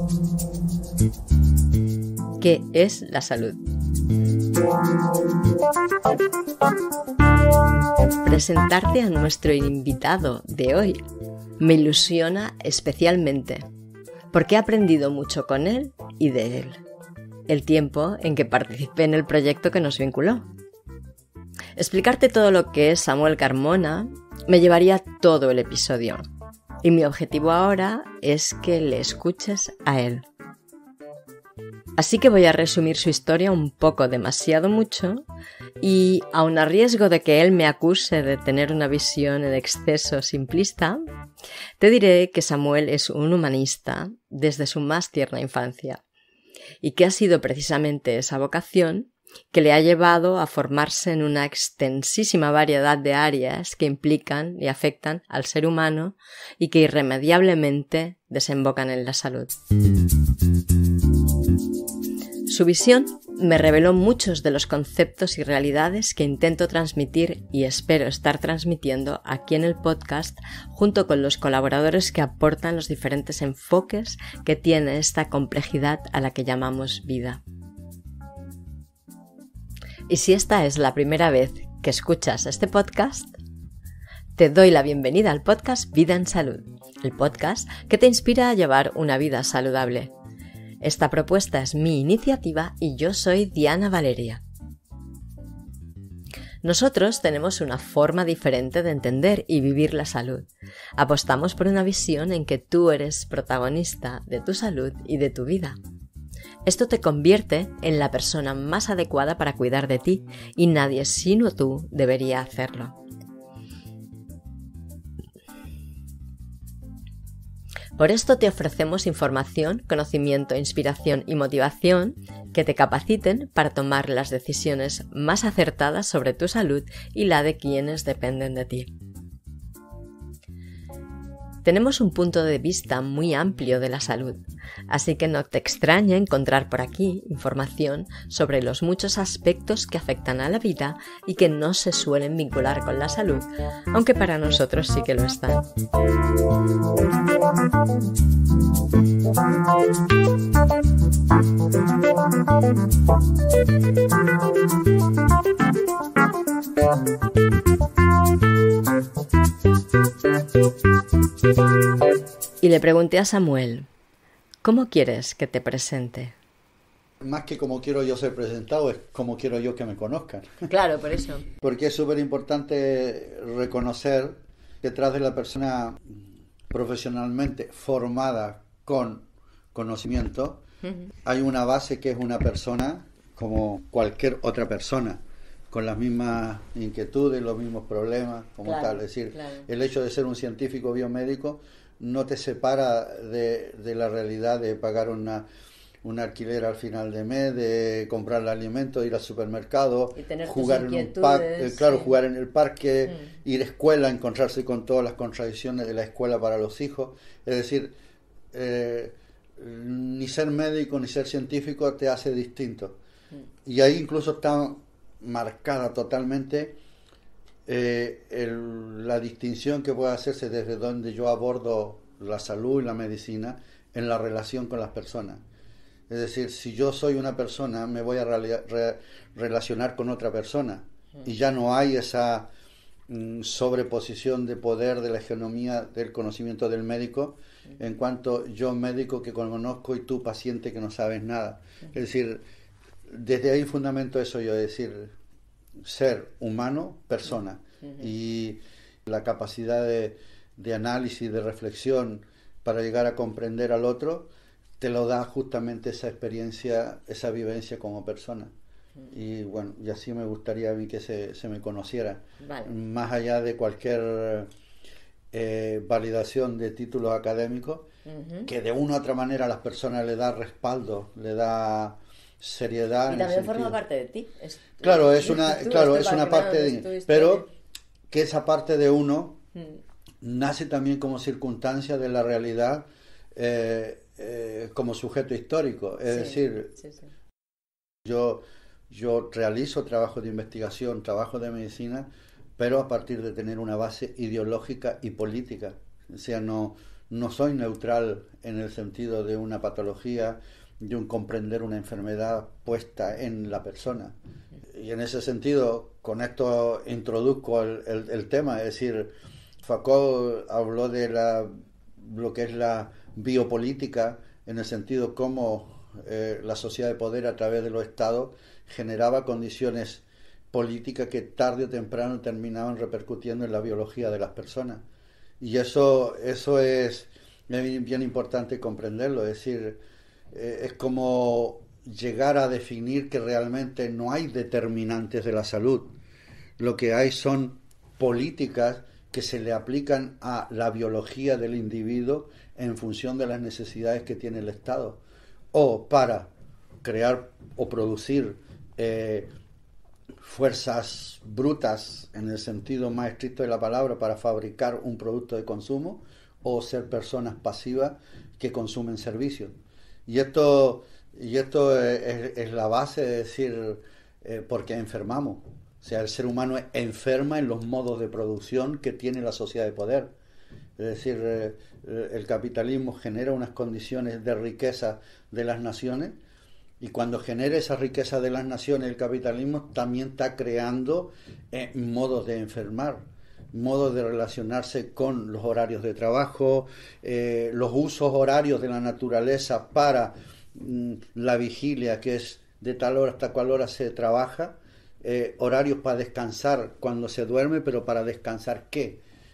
¿Qué es la salud? Presentarte a nuestro invitado de hoy me ilusiona especialmente porque he aprendido mucho con él y de él. El tiempo en que participé en el proyecto que nos vinculó. Explicarte todo lo que es Samuel Carmona me llevaría todo el episodio. Y mi objetivo ahora es que le escuches a él. Así que voy a resumir su historia un poco demasiado mucho y, aun a riesgo de que él me acuse de tener una visión en exceso simplista, te diré que Samuel es un humanista desde su más tierna infancia y que ha sido precisamente esa vocación que le ha llevado a formarse en una extensísima variedad de áreas que implican y afectan al ser humano y que irremediablemente desembocan en la salud. Su visión me reveló muchos de los conceptos y realidades que intento transmitir y espero estar transmitiendo aquí en el podcast junto con los colaboradores que aportan los diferentes enfoques que tiene esta complejidad a la que llamamos vida. Y si esta es la primera vez que escuchas este podcast, te doy la bienvenida al podcast Vida en Salud, el podcast que te inspira a llevar una vida saludable esta propuesta es mi iniciativa y yo soy Diana Valeria. Nosotros tenemos una forma diferente de entender y vivir la salud. Apostamos por una visión en que tú eres protagonista de tu salud y de tu vida. Esto te convierte en la persona más adecuada para cuidar de ti y nadie sino tú debería hacerlo. Por esto te ofrecemos información, conocimiento, inspiración y motivación que te capaciten para tomar las decisiones más acertadas sobre tu salud y la de quienes dependen de ti. Tenemos un punto de vista muy amplio de la salud, así que no te extraña encontrar por aquí información sobre los muchos aspectos que afectan a la vida y que no se suelen vincular con la salud, aunque para nosotros sí que lo están. Y le pregunté a Samuel, ¿cómo quieres que te presente? Más que como quiero yo ser presentado, es como quiero yo que me conozcan. Claro, por eso. Porque es súper importante reconocer detrás de la persona profesionalmente formada con conocimiento, hay una base que es una persona como cualquier otra persona con las mismas inquietudes, los mismos problemas, como tal. Es decir, el hecho de ser un científico biomédico no te separa de, la realidad de pagar una, un alquiler al final de mes, de comprar el alimento, ir al supermercado, jugar en un parque, claro, jugar en el parque, mm. ir a escuela, encontrarse con todas las contradicciones de la escuela para los hijos. Es decir, eh, ni ser médico ni ser científico te hace distinto. Mm. Y ahí incluso está marcada totalmente eh, la distinción que puede hacerse desde donde yo abordo la salud y la medicina en la relación con las personas. Es decir, si yo soy una persona, me voy a relacionar con otra persona y ya no hay esa mm, sobreposición de poder de la hegemonía del conocimiento del médico en cuanto yo médico que conozco y tú paciente que no sabes nada. Es decir, desde ahí fundamento eso yo, decir, ser humano, persona. Y la capacidad de, de, análisis, de reflexión para llegar a comprender al otro, te lo da justamente esa experiencia, esa vivencia como persona. Y bueno, y así me gustaría a mí que se, se me conociera. Más allá de cualquier eh, validación de títulos académicos, que de una u otra manera a las personas le da respaldo, le da seriedad. Y también forma parte de ti. claro, es una, claro, es una parte de... Pero que esa parte de uno mm. nace también como circunstancia de la realidad eh, eh, como sujeto histórico. Es decir, yo, yo realizo trabajo de investigación, trabajo de medicina, pero a partir de tener una base ideológica y política. O sea, no, no soy neutral en el sentido de una patología, de un comprender una enfermedad puesta en la persona. Y en ese sentido, con esto introduzco el, tema, es decir, Foucault habló de la, lo que es la biopolítica en el sentido como eh, la sociedad de poder a través de los estados generaba condiciones políticas que tarde o temprano terminaban repercutiendo en la biología de las personas. Y eso, eso es bien importante comprenderlo, es decir, eh, es como llegar a definir que realmente no hay determinantes de la salud. Lo que hay son políticas que se le aplican a la biología del individuo en función de las necesidades que tiene el Estado. O para crear o producir eh, fuerzas brutas en el sentido más estricto de la palabra para fabricar un producto de consumo o ser personas pasivas que consumen servicios. Y esto, y esto es, la base de decir eh, por qué enfermamos. O sea, el ser humano enferma en los modos de producción que tiene la sociedad de poder. Es decir, eh, el capitalismo genera unas condiciones de riqueza de las naciones y cuando genera esa riqueza de las naciones, el capitalismo también está creando eh, modos de enfermar, modos de relacionarse con los horarios de trabajo, eh, los usos horarios de la naturaleza para mm, la vigilia, que es de tal hora hasta cual hora se trabaja, eh, horarios para descansar cuando se duerme, pero para descansar qué?